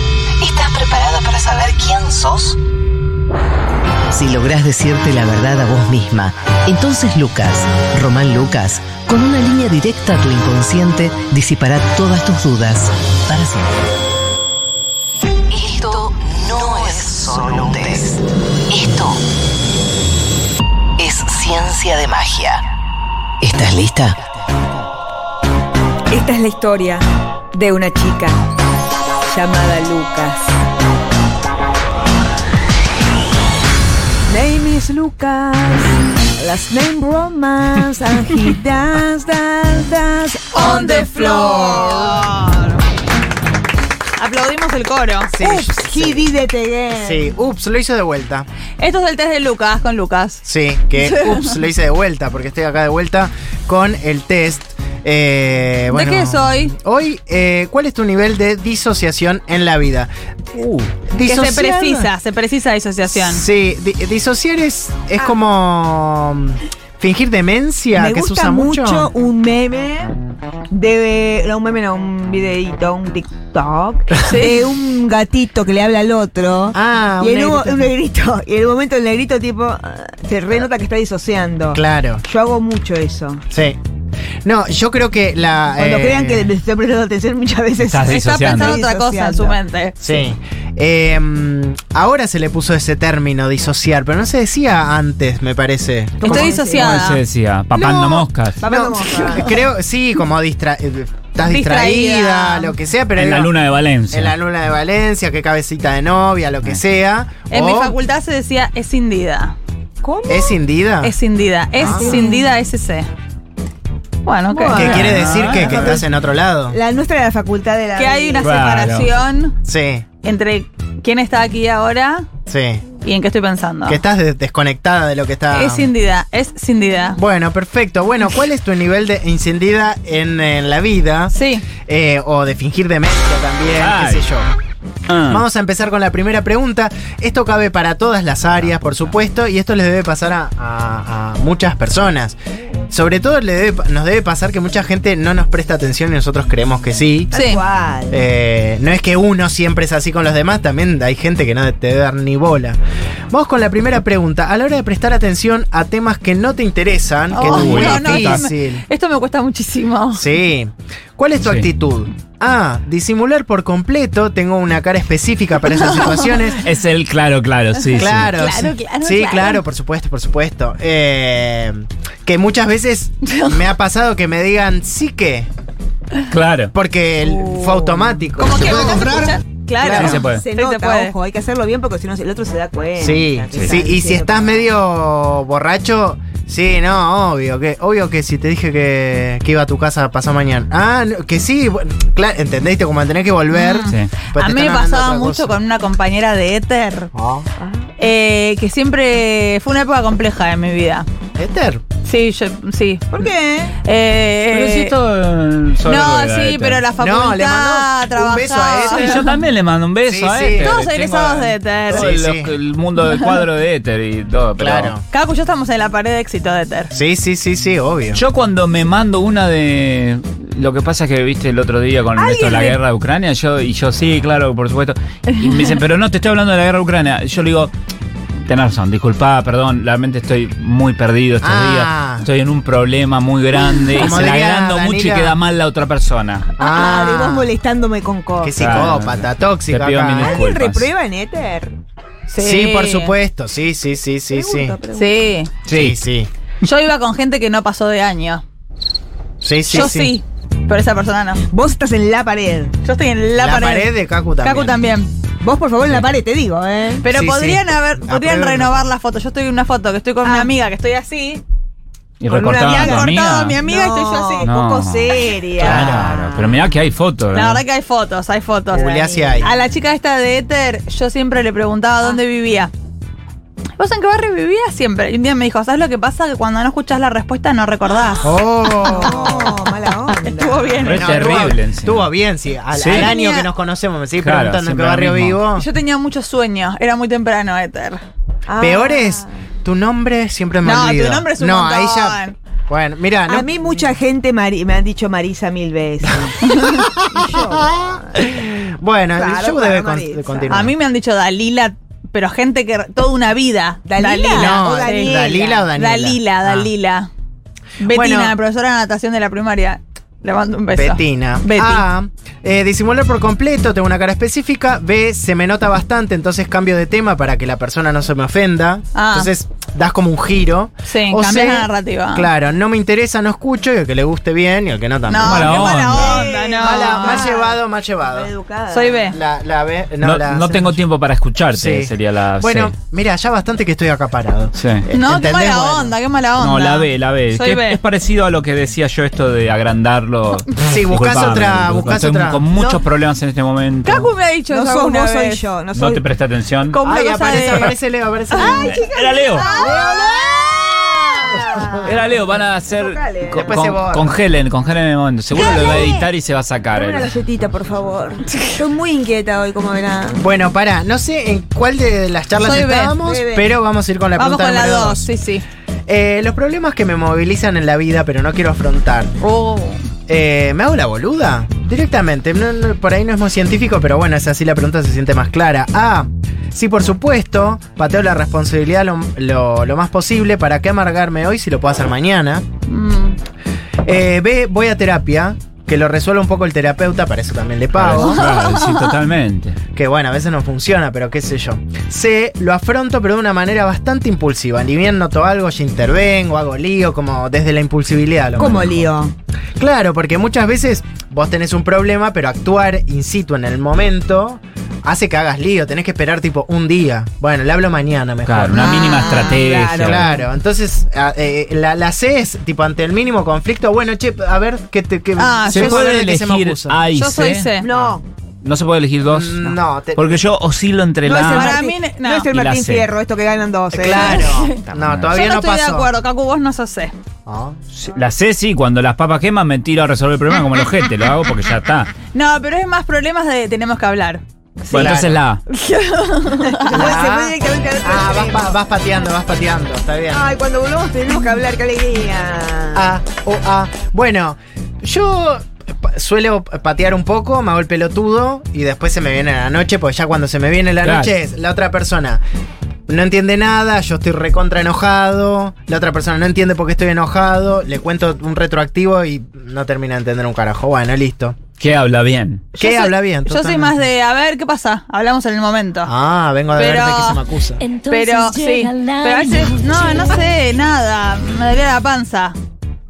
¿Estás preparada para saber quién sos? Si lográs decirte la verdad a vos misma, entonces Lucas, Román Lucas, con una línea directa a tu inconsciente, disipará todas tus dudas para siempre. Esto no es solo un test. Esto es ciencia de magia. ¿Estás lista? Esta es la historia de una chica llamada Lucas. Name is Lucas, last name Romance, and he dance, dance, dance on the floor. Aplaudimos el coro. Sí. Oops, he did it again. Sí, ups, lo hice de vuelta. Esto es el test de Lucas con Lucas. Sí, que ups, lo hice de vuelta, porque estoy acá de vuelta con el test. Eh, bueno, qué es hoy? Hoy, eh, ¿cuál es tu nivel de disociación en la vida? Uh, Que se disociar- precisa, se precisa disociación. Sí, di- disociar es, es como mm, fingir demencia, Me que se gusta usa mucho. mucho. un meme de. No, un meme, no, un videito, un TikTok. De un gatito que le habla al otro. Ah, y un en un, negrito. un negrito. Y en el momento el negrito, tipo, ah, se renota que está disociando. Claro, Yo hago mucho eso. sí. No, yo creo que la... Cuando eh, crean que les estoy prestando atención, muchas veces. Estás Está disociando. pensando otra cosa en su Disociando. mente. Sí. Eh, mm, ahora se le puso ese término, disociar, pero no se decía antes, me parece. ¿Cómo Estoy se- disociada. se decía? Papando Ah. No. moscas. Papá, No, ¿cómo va? creo, sí, como distra eh, estás distraída, Distraída. lo que sea, pero En la digo, luna de Valencia. Ah. en la luna de Valencia, qué cabecita de novia, lo que sea. En mi o- facultad se decía escindida. ¿Cómo? ¿Es indida? Escindida. Escindida SC. Bueno, ok. ¿Qué Ah. Bueno. quiere decir que, que Ah. estás en otro lado? La nuestra de la facultad de la. Que hay una vida. Claro. separación Sí, entre quién está aquí ahora sí. y en qué estoy pensando. Que estás de- desconectada de lo que está. Ah. Es cindida, es cindida. Bueno, perfecto. Bueno, ¿cuál es tu nivel de incendida en, en la vida? Sí. Eh, o de fingir demencia también, Ay. qué sé yo. Ah. Vamos a empezar con la primera pregunta. Esto cabe para todas las áreas, por supuesto, y esto les debe pasar a, a- a muchas personas. Sobre todo le debe- nos debe pasar que mucha gente no nos presta atención y nosotros creemos que sí. Tal Sí. cual. Eh, no es que uno siempre es así con los demás, también hay gente que no te debe dar ni bola. Vamos con la primera pregunta. A la hora de prestar atención a temas que no te interesan, que Oh, es muy no, no, esto, difícil. me, esto me cuesta muchísimo. Sí. ¿Cuál es tu Sí. actitud? A. Disimular por completo. Tengo una cara específica para esas situaciones. Es el claro, claro, sí. sí. Claro, Claro, sí. claro, Sí, claro. claro. por supuesto, por supuesto. Eh, que muchas veces me ha pasado que me digan sí que, Claro. porque el- fue automático. Como que Sí, no comprar? Claro. Sí se puede. Se Sí nota, se puede. ojo, hay que hacerlo bien porque si no el otro se da cuenta. Sí, que sí, está Y si diciendo estás cosas. medio borracho, sí, no, obvio que, obvio que si te dije que, que iba a tu casa pasado mañana. Ah, no, que sí, bueno, claro, entendiste como tenés que volver. Sí. pero A te mí me están hablando pasaba otra mucho cosa. con una compañera de éter, Ah. eh, que siempre fue una época compleja en mi vida. Éter. Sí, yo, sí. ¿Por qué? Eh, Pero sí, todo eh, sobre no, rueda, sí, Éter. pero la facultad, No, le mandó un trabajaba. beso a Sí, Éter. yo también le mando un beso Sí, a sí. Éter. Todos Tengo egresados de Éter. todo Sí, lo- sí. El mundo del cuadro de Éter y todo. pero- Claro. Cacu, yo estamos en la pared de éxito de éter. Sí, sí, sí, sí, obvio. Yo cuando me mando una de. Lo que pasa es que viste el otro día con esto de la guerra de Ucrania, yo, y yo sí, claro, por supuesto. Y me dicen, pero no te estoy hablando de la guerra de Ucrania. Yo le digo, tenés razón, disculpa, perdón, realmente estoy muy perdido estos Ah. días. Estoy en un problema muy grande, y Como se la diría agrando mucho y Daniela. queda mal la otra persona. Ah, de vos molestándome con Qué cosas. psicópata, tóxica. Te pido acá, mil ¿eh? ¿Alguien disculpas. reprueba en éter? Sí, por supuesto, sí, sí, sí, sí, sí. Pregunto, pregunto. Sí. Sí, sí. Yo iba con gente que no pasó de año. Sí, sí, yo sí. pero esa persona no. Vos estás en la pared. Yo estoy en la, La, pared. de Kaku también. Cacu también. Vos, por favor, en la pared, te digo, ¿eh? Pero Sí, podrían sí. haber, podrían Aprueben. renovar la foto. Yo estoy en una foto que estoy con Ah. mi amiga, que estoy así. Y Con una recortaban a amiga tu cortado amiga. a mi amiga. y estoy yo así. No. poco seria. Claro, pero mirá que hay fotos. La ¿eh? verdad que hay fotos, hay fotos. Googleá si hay. A la chica esta de Éter, yo siempre le Ah. preguntaba dónde vivía. ¿Vos en qué barrio vivías siempre? Y un día me dijo, ¿sabes lo que pasa? Que cuando no escuchás la respuesta no recordás. Ah. Oh. No, mala Estuvo onda. bien. Re- Es Estuvo, terrible, encima. estuvo bien, sí. Al, Sí. al año que nos conocemos, me seguís Claro, preguntando en qué siempre lo barrio mismo. vivo. Yo tenía muchos sueños, era muy temprano Éter. Ah. Peor es, tu nombre siempre me no, olvido. tu nombre es un No, montón. ahí ya. Bueno, mira, A mí mucha gente Mari- me han dicho Marisa mil veces. Y yo, bueno, Claro, el show claro, debe con- Marisa. continuar. A mí me han dicho Dalila, pero gente que toda una vida. ¿Dalila? No, o Daniela. Dalila o Daniela. Dalila, Ah. Dalila. Betina, Bueno. la profesora de natación de la primaria. Le mando un beso. Betina. Betty. A. eh, disimular por completo, tengo una cara específica. B. Se me nota bastante, entonces cambio de tema para que la persona no se me ofenda. Ah. Entonces das como un giro. Sí, O cambias C, la narrativa. Claro, no me interesa, no escucho y al que le guste bien y al que no también. No, Mala qué mala onda. onda, no. Mala, mal llevado, mal llevado. mal educada. Soy B. La, la B. No, No, la no C. tengo tiempo para escucharte, Sí. sería la. Bueno, C. mira, ya bastante que estoy acaparado. Sí. No, qué ¿Entendés? mala Bueno. onda, qué mala onda. No, la B, la B. Soy Que B. Es parecido a lo que decía yo esto de agrandarlo. Sí, buscás Disculpame, otra- disculpa, buscás estoy otra. Con muchos problemas en este momento. Cacu me ha dicho No eso sos alguna vos, soy vez. yo. No No soy te presté atención. Como una Ay, cosa aparece, de- aparece Leo, aparece Leo. Era Leo. Ah. Era Leo, van a hacer. Tocale. con- Después se con- borra. Congelen, congelen en el momento. Seguro lo va a editar y se va a sacar. Dame una galletita, por favor. Estoy muy inquieta hoy, como verán. Bueno, pará, no sé en cuál de las charlas Soy B, estábamos, soy B. pero vamos a ir con la Vamos pregunta con la número 2, dos. sí, sí. Eh, los problemas que me movilizan en la vida, pero no quiero afrontar. Uh. Oh. Eh, ¿Me hago la boluda? Directamente. No, no, por ahí no es muy científico, pero bueno, es así la pregunta se siente más clara. Ah, sí, por supuesto. Pateo la responsabilidad lo, lo- lo más posible. ¿Para qué amargarme hoy si lo puedo hacer mañana? Mm. Eh, B, voy a terapia. Que lo resuelva un poco el terapeuta, para eso también le pago. Claro, sí, totalmente. Que bueno, a veces no funciona, pero qué sé yo. C, lo afronto pero de una manera bastante impulsiva. Ni bien noto algo, ya intervengo, hago lío, como desde la impulsibilidad. Lo ¿Cómo manejo. lío? Claro, porque muchas veces vos tenés un problema, pero actuar in situ en el momento hace que hagas lío. Tenés que esperar tipo un día. Bueno, le hablo mañana mejor. Claro, una Ah, mínima estrategia. Claro, claro. entonces a- eh, la, la C es tipo ante el mínimo conflicto. Bueno, che, a ver qué te. qué- Ah, Se yo puede sé de qué se me elegir acusa. A y Yo soy C. No, No se puede elegir dos. Mm, No, te- Porque yo oscilo entre no es la. el Para Martín, mí, no. no. es el Y la Martín C. Fierro, esto que ganan ¿eh? 12. Claro. No, todavía Yo no, no estoy pasó. de acuerdo, Cacu, vos no sos C. Ah. La C sí, cuando las papas queman me tiro a resolver el problema como el ojete, lo hago porque ya está. No, pero es más problemas de tenemos que hablar. bueno, entonces la A. Se fue directamente al otro Ah, vas, extremo. pa- vas pateando, vas pateando, está bien. Ay, cuando volvamos tenemos que hablar, qué alegría. Ah, oh, ah. Bueno, yo pa- suelo patear un poco, me hago el pelotudo y después se me viene la noche, porque ya cuando se me viene la Claro. noche es la otra persona. No entiende nada, yo estoy recontra enojado, la otra persona no entiende por qué estoy enojado, le cuento un retroactivo y no termina de entender un carajo. Bueno, listo. Que habla bien. ¿Qué Yo soy- habla bien? Yo soy totalmente. más de, a ver, ¿qué pasa? Hablamos en el momento. Ah, vengo de Pero- ver de qué se me acusa. Pero sí, pero a veces, no, no sé, nada, me dolía la panza.